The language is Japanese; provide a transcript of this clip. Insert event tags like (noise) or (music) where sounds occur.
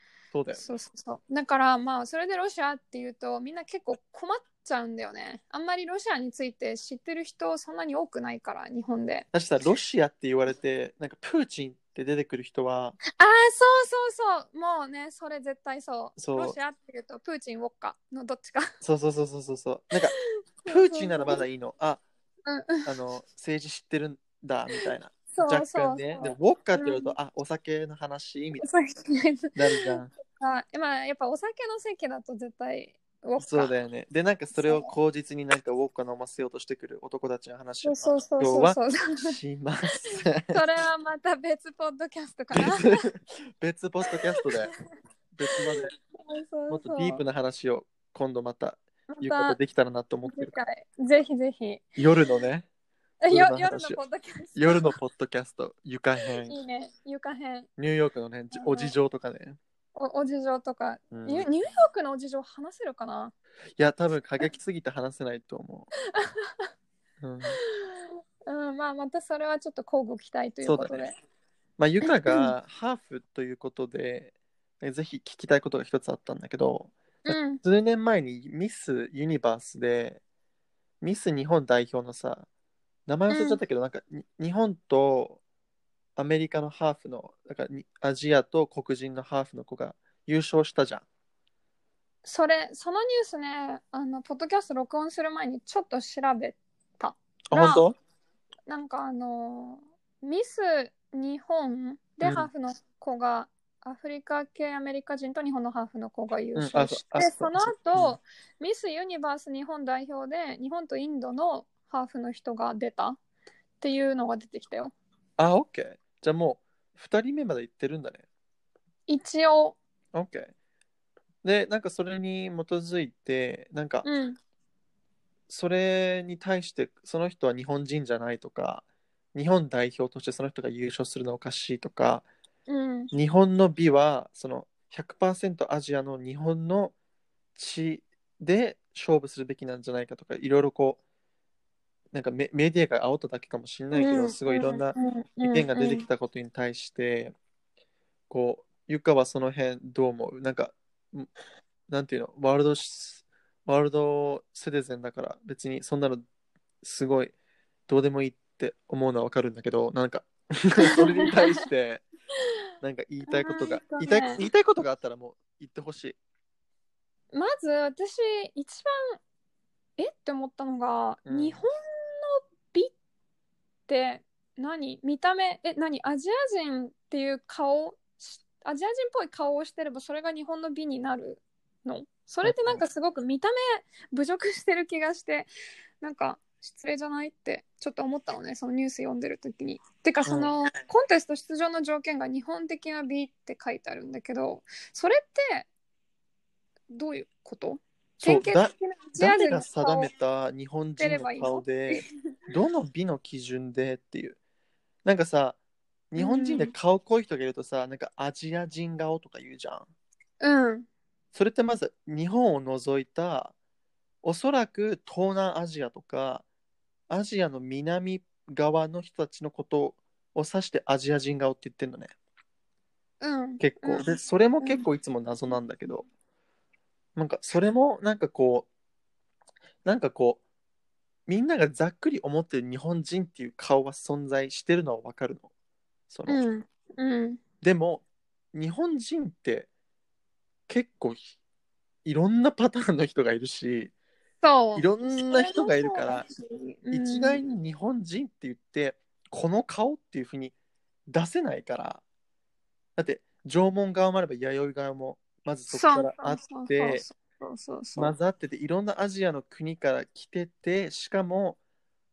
そうだよ。そうそうそうだからまあそれでロシアっていうとみんな結構困っちゃうんだよねあんまりロシアについて知ってる人そんなに多くないから日本でだしさ、ロシアって言われて、なんかプーチンって出てくる人は、ああそうそうそうもうねそれ絶対そうそうロシアっていうとプーチンウォッカのどっちかそうそうそうそうそうそう、なん (laughs) か、プーチンならまだいいの。あ、うんあの、政治知ってるんだ、みたいな。そうそう若そう干ね。でも、ウォッカって言うと、あ、お酒の話みたいそう (laughs) ですねになるじゃん。あまあやっぱお酒の席だと絶対ウォッカそうだよね。で、なんかそれを口実になんかウォッカ飲ませようとしてくる男たちの話そをうそうそう今日そうはそう (laughs) します。別それはまた別ポッドキャストかなそう別ポッドキャストで、別までそ (laughs) うもっとディープな話を今度また言うこまとできたらなと思って次る。回ぜひぜひ夜のね、え夜よの話夜のをポッドキャスト夜のポッドキャスト、床編、いいね床編ニューヨークのね、じお事情とかね。おお事情とか、うんニュいニューヨークのお事情話せるかなや、多分過激すぎて話せないと思う。うん、うんまあまたそれはちょっと交互期待ということそうだでねまあ、ゆかがハーフということで、ぜひ聞きたいことが一つあったんだけど、うん数年前にミス・ユニバースでミス日本代表のさ名前忘れちゃったけど、なんかに日本とアメリカのハーフのなんかにアジアと黒人のハーフの子が優勝したじゃんそれそのニュースねあのポッドキャスト録音する前にちょっと調べあなあ本なんかあのーミス日本でうんハーフの子が、アフリカ系アメリカ人と日本のハーフの子が優うんあ勝そうして、あそそうのそう後、ミスユニバース日本代表で日本とインドのハーフの人が出たっていうのが出てきたよ当あオッケーじゃあもう2人目まで行ってるんだね一応オッケーでなんかそれに基づいてなんかうんそれに対してその人は日本人じゃないとか日本代表としてその人が優勝するのはおかしいとかうん日本の美はその100%アジアの日本の地で勝負するべきなんじゃないかとかいろいろこうなんかメメディアが煽っただけかもしれないけど、すごいいろんな意見が出てきたことに対して、こうゆかはその辺どう思うなんかんなんていうのワールドシワールドセテゼンだから別にそんなのすごいどうでもいいって思うのはわかるんだけどなんかそれに対してなんか言いたいことが、うん言いたそうねい言いたいことがあったらもう言ってほしい。まず私一番えって思ったのが、うん日本の美って何見た目え何アジア人っていう顔しアジア人っぽい顔をしてればそれが日本の美になるのそれってなんかすごく見た目侮辱してる気がしてなんか失礼じゃないってちょっと思ったのねそのニュース読んでる時に。てかその、コンテスト出場の条件が日本的な美って書いてあるんだけどそれってどういうことそ典う型だ的なアジア誰人がの定顔めた日本人の顔でどの美の基準でっていうなんかさ日本人で顔濃い人がいるとさ、なんかアジア人顔とか言うじゃんうんそれってまず日本を除いたおそらく東南アジアとかアジアの南側の人たちのことを指してアジア人顔って言ってんのねうん結う構んでそれも結構いつも謎なんだけど、なんかそれもなんかこうなんかこうみんながざっくり思ってる日本人っていう顔は存在してるのはわかるのその、うんうんでも日本人って結構ひいろんなパターンの人がいるしそういいろろんな人がいるから、一概に日本人って言ってこの顔っていうふうに出せないからだって縄文側もあれば弥生側もまずそこからあってそうそうそうそうそうそう、混ざってていろんなアジアの国から来ててしかも